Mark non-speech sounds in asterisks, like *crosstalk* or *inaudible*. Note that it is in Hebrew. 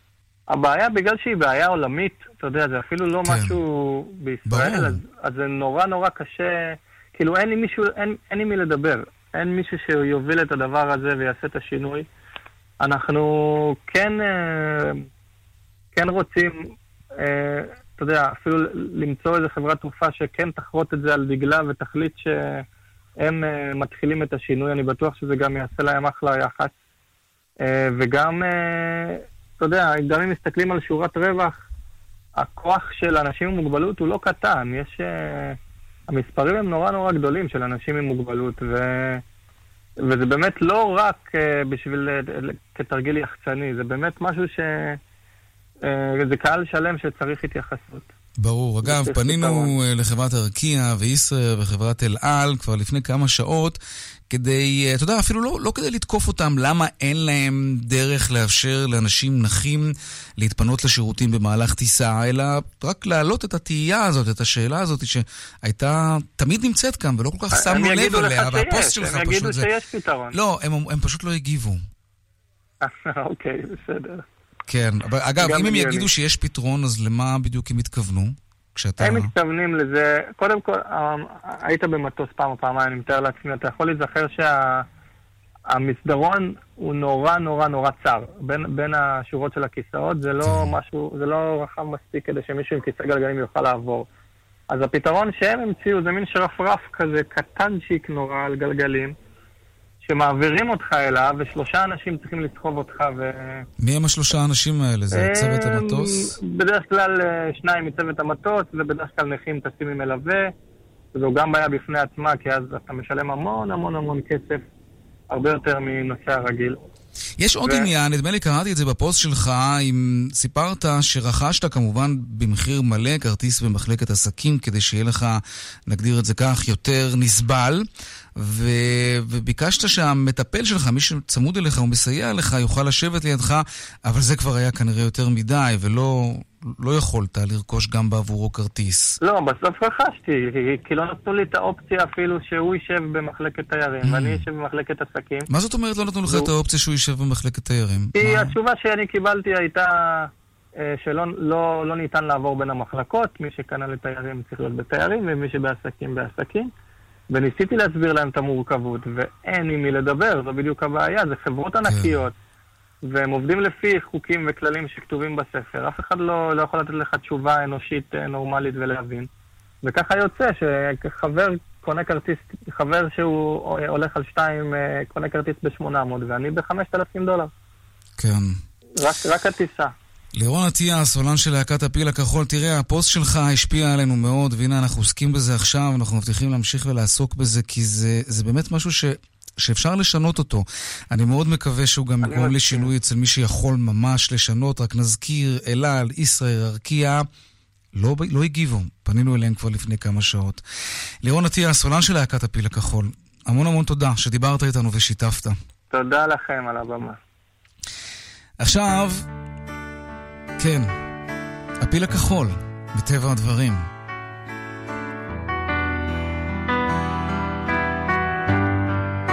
הבעיה, בגלל שהיא בעיה עולמית, אתה יודע, זה אפילו לא כן. משהו בישראל, ברור. אז, אז זה נורא נורא קשה, כאילו אין לי מישהו, אין, אין עם מי לדבר. אין מישהו שיוביל את הדבר הזה ויעשה את השינוי. אנחנו כן, אה, כן רוצים, אתה יודע, אפילו למצוא איזה חברת תעופה שכן תחרוט את זה על דגלה ותחליט שהם אה, מתחילים את השינוי. אני בטוח שזה גם יעשה להם אחלה יח"צ. אה, וגם, אה, אתה יודע, גם אם מסתכלים על שורת רווח, הכוח של אנשים עם מוגבלות הוא לא קטן. יש... אה, המספרים הם נורא נורא גדולים של אנשים עם מוגבלות, ו... וזה באמת לא רק אה, בשביל, אה, כתרגיל יחצני, זה באמת משהו ש... אה, זה קהל שלם שצריך התייחסות. ברור. אגב, פנינו. אה, לחברת ארקיע וישראייר וחברת אל על כבר לפני כמה שעות, כדי, אה, אתה יודע, אפילו לא, לא כדי לתקוף אותם, למה אין להם דרך לאפשר לאנשים נכים להתפנות לשירותים במהלך טיסה, אלא רק להעלות את התהייה הזאת, את השאלה הזאת, שהייתה, תמיד נמצאת כאן, ולא כל כך הם שמנו לב יגידו אליה, והפוסט שיש, שלך הם פשוט יגידו זה... שיש פתרון. לא, הם, הם פשוט לא הגיבו. *laughs* אוקיי, בסדר. כן, אבל אגב, אם הם. יגידו שיש פתרון, אז למה בדיוק הם התכוונו? כשאתה... הם מתכוונים לזה, קודם כל, אה, היית במטוס פעם או פעמיים, אני מתאר לעצמי, אתה יכול להיזכר שהמסדרון הוא נורא נורא נורא צר. בין, בין השורות של הכיסאות, זה לא כן. משהו, זה לא רחב מספיק כדי שמישהו עם כיסא גלגלים יוכל לעבור. אז הפתרון שהם המציאו זה מין שרפרף כזה, קטנצ'יק נורא על גלגלים, שמעבירים אותך אליו, ושלושה אנשים צריכים לסחוב אותך ו... מי הם השלושה האנשים האלה? זה צוות אה, המטוס? בדרך כלל אה, שניים מצוות המטוס, ובדרך כלל נכים טסים עם מלווה. זו גם בעיה בפני עצמה, כי אז אתה משלם המון המון המון כסף, הרבה יותר מנוסע רגיל. יש עוד ו- עניין, נדמה לי קראתי את זה בפוסט שלך, אם סיפרת שרכשת כמובן במחיר מלא כרטיס במחלקת עסקים, כדי שיהיה לך, נגדיר את זה כך, יותר נסבל, ו... וביקשת שהמטפל שלך, מי שצמוד אליך ומסייע לך, יוכל לשבת לידך, אבל זה כבר היה כנראה יותר מדי, ולא לא יכולת לרכוש גם בעבורו כרטיס. לא, בסוף רכשתי, כי- לא נתנו לי את האופציה אפילו שהוא יישב במחלקת תיירים, ואני אשב במחלקת עסקים. מה זאת אומרת לא נתנו לך. את האופציה שהוא יישב במחלקת תיירים? כי התשובה שאני קיבלתי הייתה אה, שלא לא, לא ניתן לעבור בין המחלקות, מי שקנה לתיירים צריך להיות בתיירים, ומי שבעסקים בעסקים. וניסיתי להסביר להם את המורכבות, ואין עם מי לדבר, זו בדיוק הבעיה, זה חברות ענקיות, והם עובדים לפי חוקים וכללים שכתובים בספר. אף אחד לא, לא יכול לתת לך תשובה אנושית אה, נורמלית ולהבין. וככה יוצא שחבר קונה כרטיס, חבר שהוא הולך על שתיים, אה, קונה כרטיס ב-800, ואני ב-5,000 דולר. כן. רק, רק הטיסה. לירון אטיאס, עולן של להקת הפיל הכחול, תראה, הפוסט שלך השפיע עלינו מאוד, והנה אנחנו עוסקים בזה עכשיו, אנחנו מבטיחים להמשיך ולעסוק בזה, כי זה, זה באמת משהו ש... שאפשר לשנות אותו. אני מאוד מקווה שהוא גם יגרום לשינוי אצל מי שיכול ממש לשנות. רק נזכיר, אלעל, ישראייר, ארקיע, לא, לא הגיבו. פנינו אליהם כבר לפני כמה שעות. לירון אטיאס, עולן של להקת הפיל הכחול, המון המון תודה שדיברת איתנו ושיתפת. תודה לכם על הבמה. עכשיו, כן, הפיל הכחול, מטבע הדברים.